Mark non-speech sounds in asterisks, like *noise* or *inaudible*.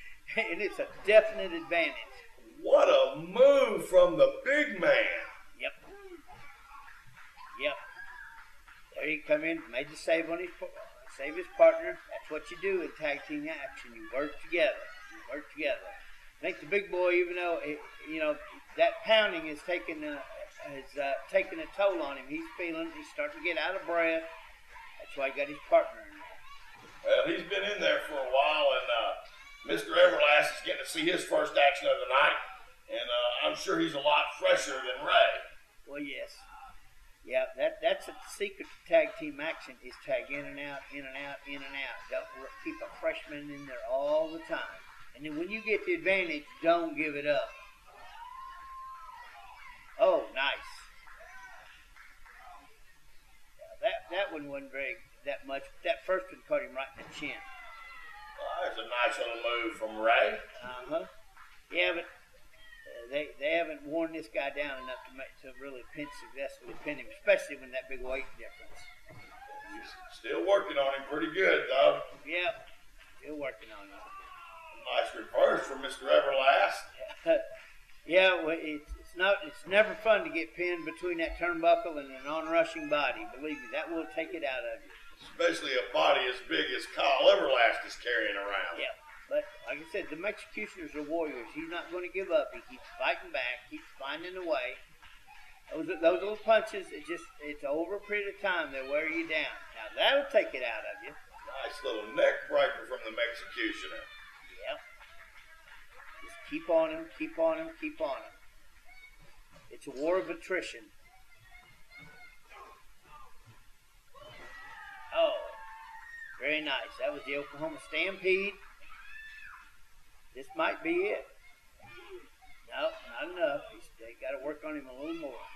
and it's a definite advantage. What a move from the big man! Yep. Yep. There he come in, made the save on his save his partner. That's what you do in tag team action. You work together. You work together. I think the big boy, even though it, you know that pounding is taking a, has uh, taken a toll on him, he's feeling he's starting to get out of breath. That's why he got his partner in there. Well, he's been in there for a while, and uh, Mr. Everlast is getting to see his first action of the night, and uh, I'm sure he's a lot fresher than Ray. Well, yes. Yeah, that that's a secret to tag team action is tag in and out, in and out, in and out. Don't keep a freshman in there all the time. And then when you get the advantage, don't give it up. Oh, nice. Yeah, that that one wasn't very that much. That first one caught him right in the chin. Well, there's a nice little move from Ray. Uh huh. Yeah, but they they haven't worn this guy down enough to make to really pin successfully pin him, especially when that big weight difference. He's still working on him pretty good, though. Yep, still working on him. Nice reverse from Mr. Everlast. *laughs* yeah, well, it's, it's not. It's never fun to get pinned between that turnbuckle and an on-rushing body. Believe me, that will take it out of you. Especially a body as big as Kyle Everlast is carrying around. Yeah, but like I said, the executioners are warriors. He's not going to give up. He keeps fighting back, keeps finding a way. Those, those little punches, it just it's over a period of time they wear you down. Now that'll take it out of you. Nice little neck breaker from the executioner. Yep. Just keep on him, keep on him, keep on him. It's a war of attrition. Oh, very nice. That was the Oklahoma Stampede. This might be it. No, not enough. He's, they got to work on him a little more.